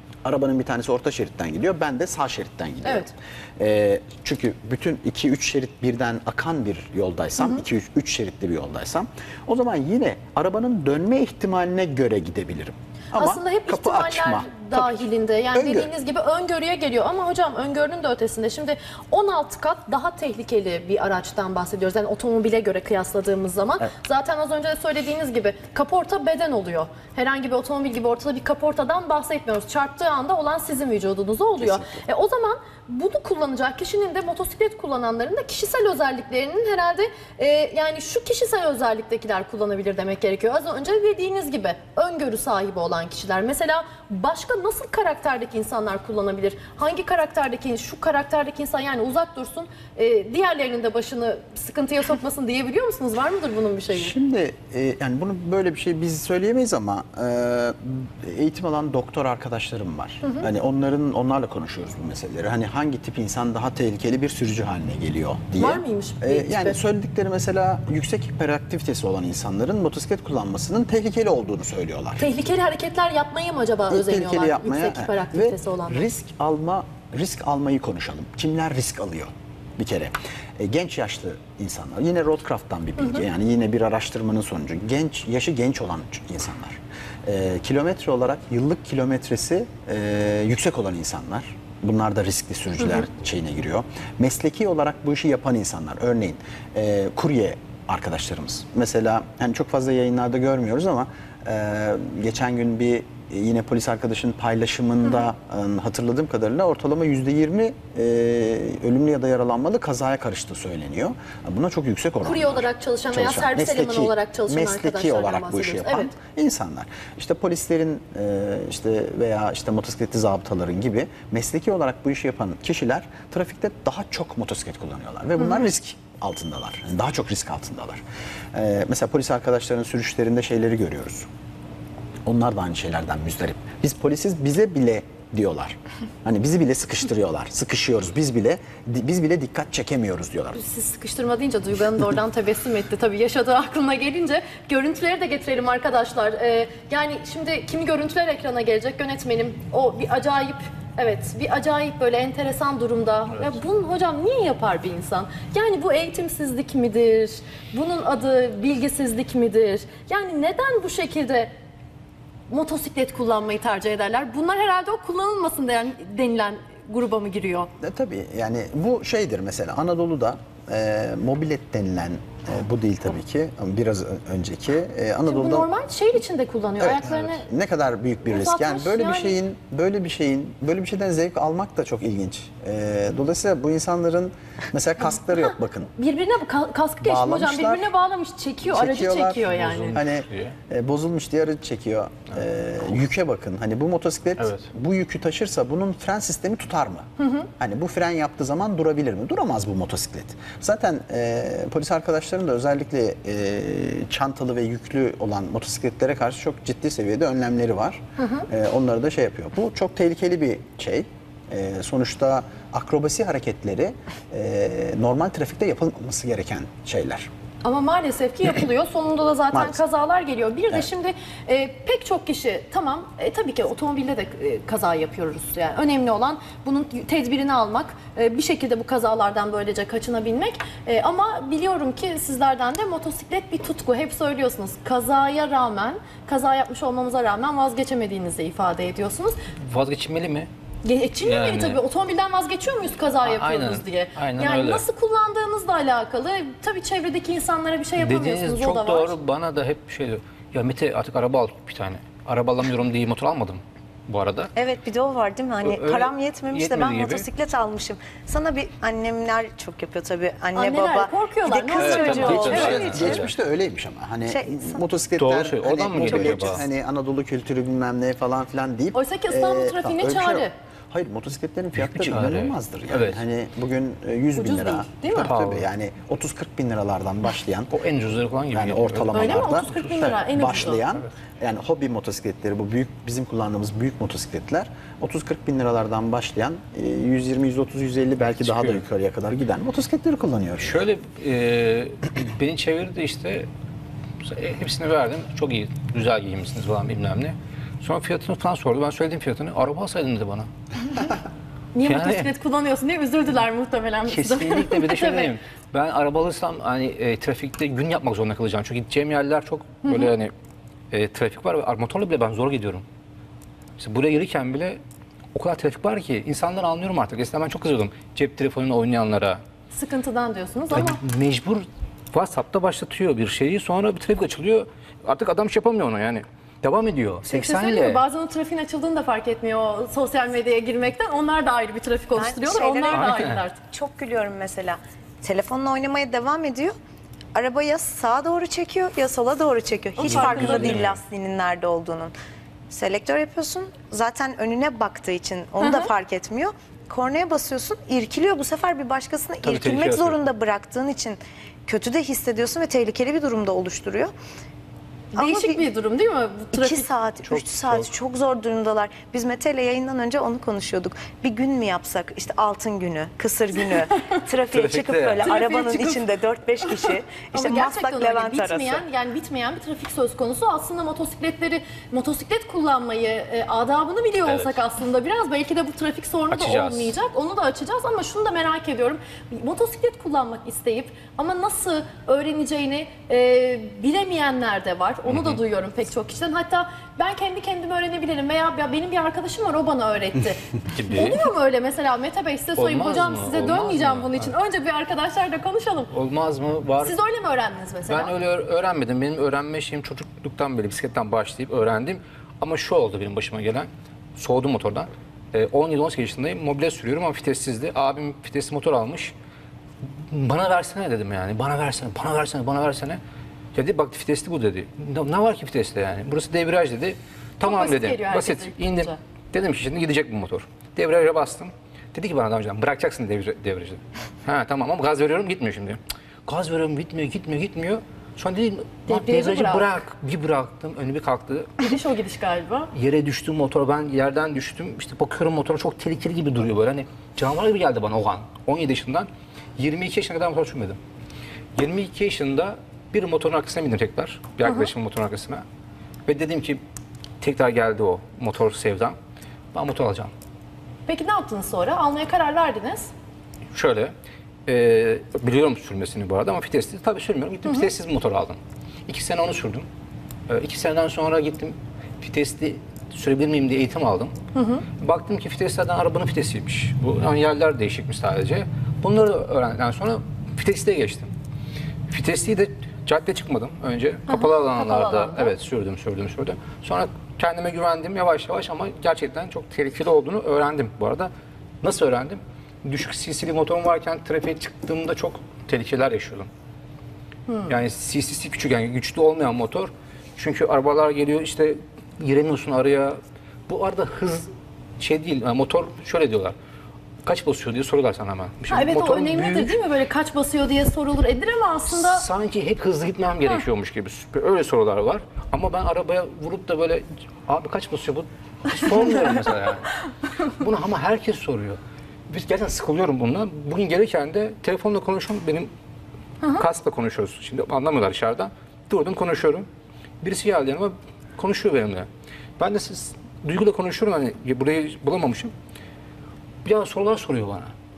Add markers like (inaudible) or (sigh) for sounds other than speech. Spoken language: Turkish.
Arabanın bir tanesi orta şeritten gidiyor, ben de sağ şeritten gidiyorum. Evet. Ee, çünkü bütün 2-3 şerit birden akan bir yoldaysam, 2-3 şeritli bir yoldaysam o zaman yine arabanın dönme ihtimaline göre gidebilirim. Ama Aslında hep kapı ihtimaller açma, dahilinde. Yani Öngörü. dediğiniz gibi öngörüye geliyor. Ama hocam öngörünün de ötesinde. Şimdi 16 kat daha tehlikeli bir araçtan bahsediyoruz. Yani otomobile göre kıyasladığımız zaman. Zaten az önce de söylediğiniz gibi kaporta beden oluyor. Herhangi bir otomobil gibi ortada bir kaportadan bahsetmiyoruz. Çarptığı anda olan sizin vücudunuza oluyor. E, o zaman bunu kullanacak kişinin de motosiklet kullananların da kişisel özelliklerinin herhalde e, yani şu kişisel özelliktekiler kullanabilir demek gerekiyor. Az önce dediğiniz gibi öngörü sahibi olan kişiler. Mesela başka nasıl karakterdeki insanlar kullanabilir? Hangi karakterdeki şu karakterdeki insan yani uzak dursun e, diğerlerinin de başını sıkıntıya sokmasın diyebiliyor musunuz? Var mıdır bunun bir şeyi? Şimdi e, yani bunu böyle bir şey biz söyleyemeyiz ama e, eğitim alan doktor arkadaşlarım var. Hani onların onlarla konuşuyoruz bu meseleleri. Hani hangi tip insan daha tehlikeli bir sürücü haline geliyor diye. Var mıymış E, tipi? yani söyledikleri mesela yüksek hiperaktivitesi olan insanların motosiklet kullanmasının tehlikeli olduğunu söylüyorlar. Tehlikeli hareketler yapmaya mı acaba özeniyorlar? tehlikeli yapmaya Yüksek ve olanlar. risk alma risk almayı konuşalım. Kimler risk alıyor? Bir kere E, genç yaşlı insanlar. Yine Roadcraft'tan bir bilgi. Yani yine bir araştırmanın sonucu. Genç yaşı genç olan insanlar. E, kilometre olarak yıllık kilometresi e, yüksek olan insanlar. Bunlar da riskli sürücüler şeyine giriyor. Mesleki olarak bu işi yapan insanlar. Örneğin e, kurye arkadaşlarımız. Mesela hani çok fazla yayınlarda görmüyoruz ama e, geçen gün bir yine polis arkadaşın paylaşımında e, hatırladığım kadarıyla ortalama %20 e, ölümlü ya da yaralanmalı kazaya karıştığı söyleniyor. Buna çok yüksek oran. Kurye olarak çalışan veya servis elemanı olarak çalışan mesleki olarak bu işi yapan Evet. insanlar. İşte polislerin e, işte veya işte motosikletli zabıtaların gibi mesleki olarak bu işi yapan kişiler trafikte daha çok motosiklet kullanıyorlar ve bunlar risk altındalar. Yani daha çok risk altındalar. E, mesela polis arkadaşların sürüşlerinde şeyleri görüyoruz. Onlar da aynı şeylerden müzdarip. Biz polisiz bize bile diyorlar. Hani bizi bile sıkıştırıyorlar. Sıkışıyoruz biz bile biz bile dikkat çekemiyoruz diyorlar. Siz sıkıştırma deyince Duygu Hanım da oradan tebessüm etti. Tabii yaşadığı aklına gelince görüntüleri de getirelim arkadaşlar. Ee, yani şimdi kimi görüntüler ekrana gelecek yönetmenim o bir acayip Evet bir acayip böyle enteresan durumda. Ya bunu hocam niye yapar bir insan? Yani bu eğitimsizlik midir? Bunun adı bilgisizlik midir? Yani neden bu şekilde motosiklet kullanmayı tercih ederler? Bunlar herhalde o kullanılmasın denen, denilen gruba mı giriyor? E, tabii yani bu şeydir mesela Anadolu'da e, mobilet denilen e, bu değil tabii ki ama biraz önceki e, Şimdi bu Anadolu'da normal şehir içinde kullanıyor. Evet, Ayaklarını Ne kadar büyük bir risk. Yani Uzatmış böyle yani. bir şeyin böyle bir şeyin böyle bir şeyden zevk almak da çok ilginç. E, dolayısıyla bu insanların mesela (laughs) kaskları yok bakın. birbirine ka- kaskı geçtim hocam. Bağlamışlar. Birbirine bağlamış çekiyor. Aracı Çekiyorlar. çekiyor yani. Hani e, bozulmuş diye aracı çekiyor. E, yüke bakın. Hani bu motosiklet Evet. bu yükü taşırsa bunun fren sistemi tutar mı? Hani bu fren yaptığı zaman durabilir mi? Duramaz bu motosiklet. Zaten e, polis arkadaşların da özellikle e, çantalı ve yüklü olan motosikletlere karşı çok ciddi seviyede önlemleri var. E, onları da şey yapıyor. Bu çok tehlikeli bir şey. E, sonuçta akrobasi hareketleri e, normal trafikte yapılması gereken şeyler. Ama maalesef ki yapılıyor. (clears throat) Sonunda da zaten Maalesef. kazalar geliyor. Bir de Evet. şimdi e, pek çok kişi tamam e, tabii ki otomobilde de e, kaza yapıyoruz. Yani önemli olan bunun tedbirini almak, e, bir şekilde bu kazalardan böylece kaçınabilmek. E, ama biliyorum ki sizlerden de motosiklet bir tutku. Hep söylüyorsunuz. Kazaya rağmen, kaza yapmış olmamıza rağmen vazgeçemediğinizi ifade ediyorsunuz. Vazgeçilmeli mi? Geçilmemeli Yani. tabii. Otomobilden vazgeçiyor muyuz kaza yapıyoruz aynen. diye. Aynen yani öyle. nasıl kullandığınızla alakalı. Tabii çevredeki insanlara bir şey yapamıyorsunuz. Dediğiniz o da çok var. doğru. Bana da hep şey diyor. Ya Mete artık araba al bir tane. Araba alamıyorum diye motor almadım bu arada. Evet bir de o var değil mi? Hani Öyle param yetmemiş de ben gibi. motosiklet almışım. Sana bir annemler çok yapıyor tabii. Anne Anneler baba. korkuyorlar. Bir de kız Evet, çocuğu olduğu Evet. Geçmişte öyleymiş ama hani Şey, motosikletler Doğru söylüyor. Oradan hani, mı geliyor motosiklet, acaba? hani Anadolu kültürü bilmem ne falan filan deyip. Oysa ki İstanbul Ee, trafiğine bir şey. Hayır motosikletlerin fiyatları inanılmazdır. Yani. Evet. Hani bugün e, 100 bin Ucuz lira. değil, değil mi? Tabii, tabii. Yani 30-40 bin liralardan başlayan O en ucuzları falan gibi. yani ortalamalarda Öyle mi? 30-40 bin lira, başlayan yani hobi motosikletleri bu büyük bizim kullandığımız büyük motosikletler 30-40 bin liralardan başlayan e, 120 130 150 belki daha da Çıkıyor. yukarıya kadar giden motosikletleri kullanıyor. Şöyle e, (clears throat) beni çevirdi işte e, hepsini verdim. Çok iyi, güzel giyinmişsiniz falan bilmem ne. Sonra fiyatını falan sordu. Ben söyledim fiyatını. Araba alsaydın dedi bana. (laughs) Niye Yani- motosiklet kullanıyorsun diye üzüldüler muhtemelen. Kesinlikle bir de (laughs) şöyle diyeyim. Ben araba alırsam hani e, trafikte gün yapmak zorunda kalacağım. Çünkü gideceğim yerler çok böyle hani e, trafik var motorla bile ben zor gidiyorum. İşte buraya gelirken bile o kadar trafik var ki insanları anlıyorum artık. Eskiden ben çok kızıyordum cep telefonuyla oynayanlara. Sıkıntıdan diyorsunuz ama Mecbur WhatsApp'ta başlatıyor bir şeyi sonra bir trafik açılıyor. Artık adam şey yapamıyor onu yani. Devam ediyor. bir şey 80 söyleyeyim mi? ile. Bazen o trafiğin açıldığını da fark etmiyor sosyal medyaya girmekten. Onlar da ayrı bir trafik oluşturuyorlar. Onlar da ayrı artık. Çok gülüyorum mesela. Telefonla oynamaya devam ediyor. Araba ya sağa doğru çekiyor ya sola doğru çekiyor. Hiç farkında farkında değil lastiğinin nerede olduğunun. Selektör yapıyorsun. Zaten önüne baktığı için onu da fark etmiyor. Kornaya basıyorsun, irkiliyor. Bu sefer bir başkasını Tabii, irkilmek zorunda bıraktığın için kötü de hissediyorsun ve tehlikeli bir durumda oluşturuyor. Değişik bir, durum değil mi? Bu trafik. 2 saat, Çok, 3 saat çok. çok. zor durumdalar. Biz Mete ile yayından önce onu konuşuyorduk. Bir gün mü yapsak işte altın günü, kısır günü, (laughs) trafiğe çıkıp böyle Trafiğe arabanın çıkıp- içinde 4-5 kişi işte Maslak. Levent bitmeyen, arası. Yani bitmeyen bir trafik söz konusu. Aslında motosikletleri, motosiklet kullanmayı, e, adabını biliyor Evet. olsak aslında biraz belki de bu trafik sorunu da Açacağız. olmayacak. Onu da açacağız ama şunu da merak ediyorum. Motosiklet kullanmak isteyip ama nasıl öğreneceğini e, bilemeyenler de var. Onu da duyuyorum pek çok kişiden. Hatta ben kendi kendime öğrenebilirim veya ya benim bir arkadaşım var o bana öğretti. (laughs) Gibi. Oluyor mu öyle mesela Mete Bey size sorayım Olmaz hocam mı? size Olmaz dönmeyeceğim mı? bunun için. Önce bir arkadaşlarla konuşalım. Olmaz mı? Var. Siz öyle mi öğrendiniz mesela? Ben öyle öğ- öğrenmedim. Benim öğrenme şeyim çocukluktan beri bisikletten başlayıp öğrendim. Ama şu oldu benim başıma gelen. Soğudum motordan. Ee, 17-18 yaşındayım. Mobilya sürüyorum ama vitessizdi. Abim vitesli motor almış. Bana versene dedim yani. Bana versene, bana versene, bana versene. Ya dedi bak vitesli bu dedi. Ne, ne var ki viteste yani? Burası debriyaj dedi. Tamam basit dedim. geliyor Basit. ilk İndim. önce. Dedim ki şimdi gidecek bu motor. Debriyaja bastım. Dedi ki bana daha önceden bırakacaksın devreci. Ha tamam ama gaz veriyorum gitmiyor şimdi. Gaz veriyorum gitmiyor gitmiyor gitmiyor. Sonra dedim "Lan Debriyajı devreci bırak." bırak. Bir bıraktım önü bir kalktı. Gidiş o gidiş galiba. Yere düştüm motor ben yerden düştüm. İşte bakıyorum motor çok tehlikeli gibi duruyor böyle hani canavar gibi geldi bana o an. 17 yaşından 22 yaşına kadar motor sürmedim. 22 yaşında bir motorun arkasına bindim tekrar. Bir arkadaşımın motorun arkasına. Ve dedim ki tekrar geldi o motor sevdam. Ben motor alacağım. Peki ne yaptınız sonra? Almaya karar verdiniz. Şöyle, e, biliyorum sürmesini bu arada ama vitesli tabii sürmüyorum. Gittim vitessiz bir motor aldım. İki sene onu sürdüm. E, iki seneden sonra gittim vitesli sürebilir miyim diye eğitim aldım. Baktım ki viteslerden arabanın vitesiymiş. Bu yani yerler değişikmiş sadece. Bunları öğrendikten sonra vitesliye geçtim. Vitesliyi de cadde çıkmadım önce. Kapalı alanlarda alanda. evet sürdüm sürdüm sürdüm. Sonra kendime güvendim yavaş yavaş ama gerçekten çok tehlikeli olduğunu öğrendim bu arada. Nasıl öğrendim? Düşük cc'li motorum varken trafiğe çıktığımda çok tehlikeler yaşıyordum. Yani cc'si küçük yani güçlü olmayan motor. Çünkü arabalar geliyor işte giremiyorsun araya. Bu arada hız şey değil. yani motor şöyle diyorlar. Kaç basıyor diye soruyorlar sana hemen. Şimdi Ha, evet o motorun önemlidir büyük- değil mi? Böyle kaç basıyor diye sorulur edilir ama aslında Sanki hep hızlı gitmem gerekiyormuş gibi. Öyle sorular var. Ama ben arabaya vurup da böyle abi kaç basıyor bu? Hiç sormuyorum mesela yani. (laughs) Bunu ama herkes soruyor. Biz gerçekten sıkılıyorum bundan. Bugün gelirken de telefonla konuşuyorum. Benim kaskla konuşuyoruz. Şimdi anlamıyorlar dışarıdan. Durdum konuşuyorum. Birisi geldi yanıma konuşuyor benimle. Ben de siz duyguyla konuşuyorum hani burayı bulamamışım. Bir daha sorular soruyor bana.